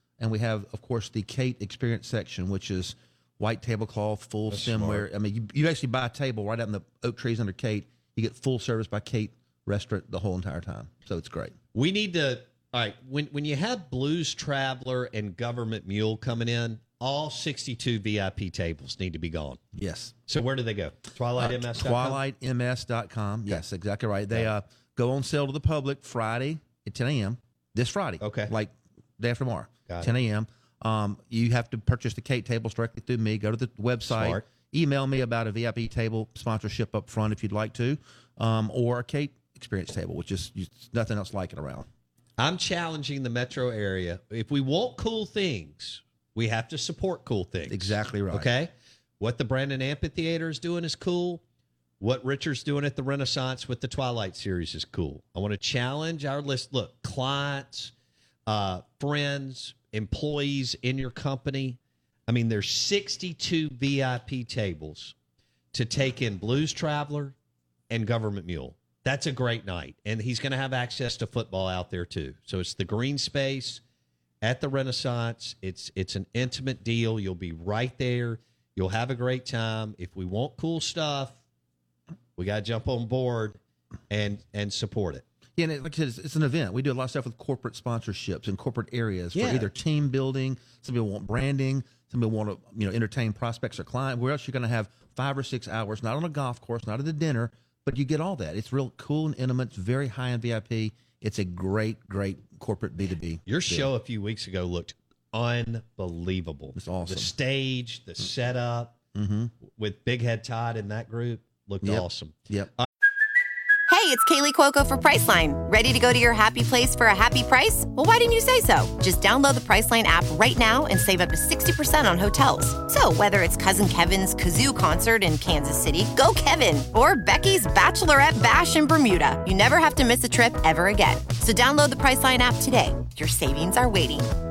and we have of course the Kate experience section, which is white tablecloth, full That's stemware. Smart. I mean, you, you actually buy a table right out in the oak trees under Kate. You get full service by Kate restaurant the whole entire time, so it's great. We need to. All right, when when you have Blues Traveler and Government Mule coming in, all 62 VIP tables need to be gone. Yes. So where do they go? Uh, TwilightMS.com? TwilightMS.com. Yes, exactly right. They uh, go on sale to the public Friday at 10 a.m. This Friday. Okay. Like day after tomorrow, Got it. 10 a.m. Um, you have to purchase the cake tables directly through me. Go to the website. Smart. Email me about a VIP table sponsorship up front if you'd like to, um, or a cake experience table, which is you, nothing else like it around. I'm challenging the metro area. If we want cool things, we have to support cool things. Exactly right. Okay. What the Brandon Amphitheater is doing is cool. What Richard's doing at the Renaissance with the Twilight series is cool. I want to challenge our list. Look, clients, uh, friends, employees in your company. I mean, there's 62 VIP tables to take in Blues Traveler and Government Mule. That's a great night. And he's going to have access to football out there too. So it's the green space at the Renaissance. It's it's an intimate deal. You'll be right there. You'll have a great time. If we want cool stuff, we got to jump on board and and support it. Yeah, and it, like I said, it's, it's an event. We do a lot of stuff with corporate sponsorships and corporate areas Yeah. for either team building. Some people want branding. Some people want to you know entertain prospects or clients. Where else you're going to have five or six hours? Not on a golf course, not at a dinner, but you get all that. It's real cool and intimate. It's very high end VIP. It's a great, great corporate B two B. Your show a few weeks ago looked unbelievable. It's awesome. The stage, the setup Mm-hmm. with Big Head Todd in that group looked Yep. awesome. Yep. Hey, it's Kaylee Cuoco for Priceline. Ready to go to your happy place for a happy price? Well, why didn't you say so? Just download the Priceline app right now and save up to 60% on hotels. So, whether it's Cousin Kevin's Kazoo concert in Kansas City, go Kevin, or Becky's Bachelorette Bash in Bermuda, you never have to miss a trip ever again. So, download the Priceline app today. Your savings are waiting.